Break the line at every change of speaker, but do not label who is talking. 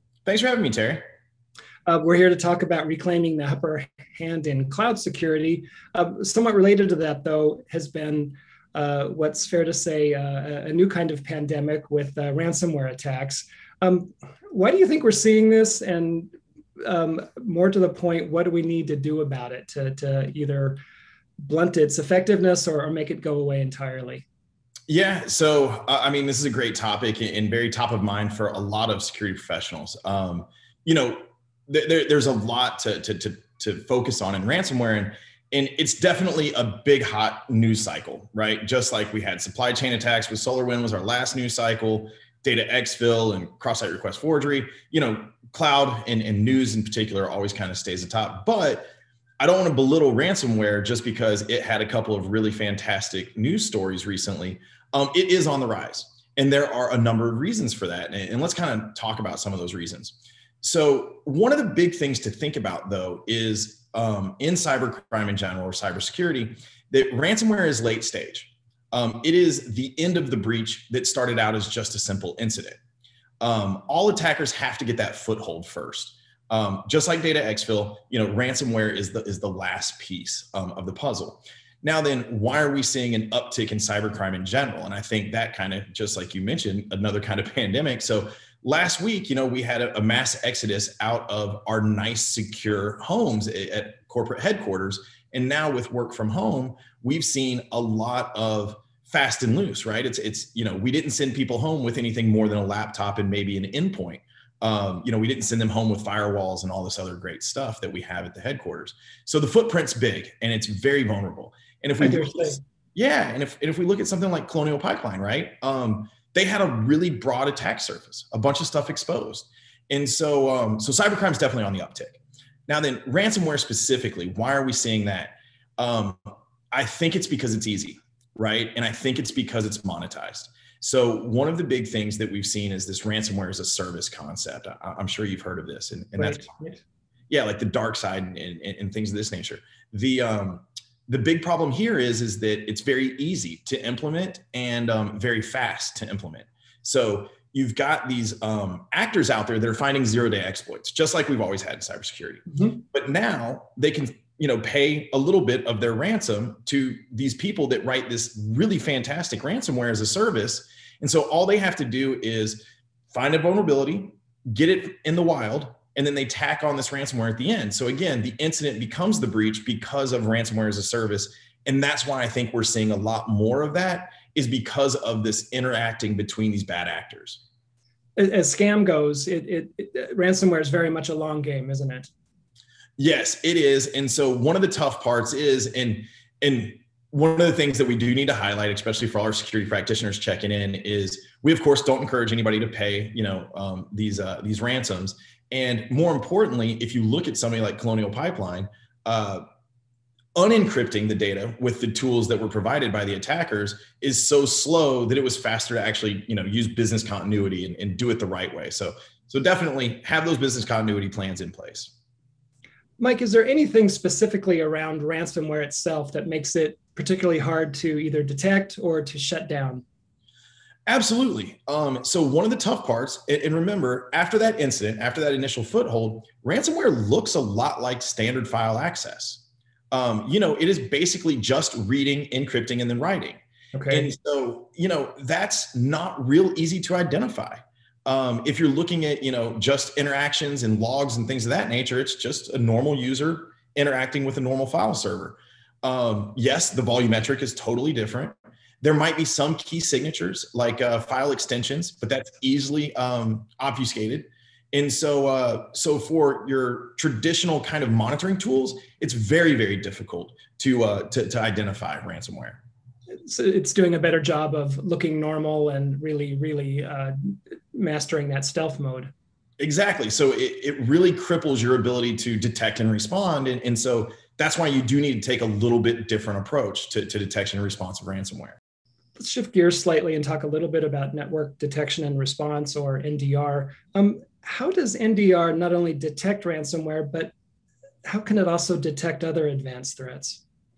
Thanks for having me, Terry.
Uh, we're here to talk about reclaiming the upper hand in cloud security. Uh, somewhat related to that, though, has been uh, what's fair to say uh, a new kind of pandemic with uh, ransomware attacks. Um, why do you think we're seeing this? And um, more to the point, what do we need to do about it to, to either blunt its effectiveness or, or make it go away entirely?
Yeah, so uh, I mean, this is a great topic and very top of mind for a lot of security professionals. Um, you know, there, there's a lot to, to, to, to focus on in ransomware, and and it's definitely a big hot news cycle, right? Just like we had supply chain attacks with SolarWinds was our last news cycle, data exfil and cross-site request forgery. You know, cloud and, and news in particular always kind of stays atop. But I don't want to belittle ransomware just because it had a couple of really fantastic news stories recently. Um, it is on the rise. And there are a number of reasons for that. And, and let's kind of talk about some of those reasons. So, one of the big things to think about, though, is um, in cybercrime in general or cybersecurity, that ransomware is late stage. Um, it is the end of the breach that started out as just a simple incident um, all attackers have to get that foothold first. Um, just like data exfil, you know, ransomware is the is the last piece um, of the puzzle. Now, then, why are we seeing an uptick in cybercrime in general? And I think that kind of, just like you mentioned, another kind of pandemic. So last week, you know, we had a, a mass exodus out of our nice, secure homes at, at corporate headquarters, and now with work from home, we've seen a lot of fast and loose, right? It's it's you know we didn't send people home with anything more than a laptop and maybe an endpoint. Um, you know, we didn't send them home with firewalls and all this other great stuff that we have at the headquarters. So the footprint's big and it's very vulnerable. And if we look yeah, and if and if we look at something like Colonial Pipeline, right? Um, they had a really broad attack surface, a bunch of stuff exposed. And so um, so cybercrime is definitely on the uptick. Now then, ransomware specifically, why are we seeing that? Um, I think it's because it's easy right? And I think it's because it's monetized. So one of the big things that we've seen is this ransomware as a service concept. I, am sure you've heard of this, and, and right. that's yeah, like the DarkSide and, and, and, things of this nature. The um, the big problem here is is that it's very easy to implement and um, very fast to implement. So you've got these um, actors out there that are finding zero day exploits, just like we've always had in cybersecurity. Mm-hmm. But now they can you know pay a little bit of their ransom to these people that write this really fantastic ransomware as a service. And so all they have to do is find a vulnerability get it in the wild and then they tack on this ransomware at the end. So again the incident becomes the breach because of ransomware as a service. And that's why i think we're seeing a lot more of that is because of this interacting between these bad actors.
As scam goes it, it, it ransomware is very much a long game isn't it
Yes, it is. And so one of the tough parts is, and and one of the things that we do need to highlight, especially for all our security practitioners checking in, is we of course don't encourage anybody to pay, you know, um, these uh, these ransoms. And more importantly, if you look at somebody like Colonial Pipeline, uh, unencrypting the data with the tools that were provided by the attackers is so slow that it was faster to actually, you know, use business continuity and, and do it the right way. So, so definitely have those business continuity plans in place.
Mike, is there anything specifically around ransomware itself that makes it particularly hard to either detect or to shut down?
Absolutely. Um, so one of the tough parts, and remember, after that incident, after that initial foothold, ransomware looks a lot like standard file access. Um, you know, it is basically just reading, encrypting, and then writing. Okay. And so, you know, that's not real easy to identify um, if you're looking at you know just interactions and logs and things of that nature it's just a normal user interacting with a normal file server. Um, yes the volumetric is totally different. There might be some key signatures like uh, file extensions but that's easily um, obfuscated. And so uh, so for your traditional kind of monitoring tools it's very very difficult to uh, to, to identify ransomware
so it's doing a better job of looking normal and really really uh, mastering that stealth mode.
Exactly. So it, it really cripples your ability to detect and respond. And, and so that's why you do need to take a little bit different approach to, to detection and response of ransomware.
Let's shift gears slightly and talk a little bit about network detection and response or NDR. Um, how does NDR not only detect ransomware, but how can it also detect other advanced threats?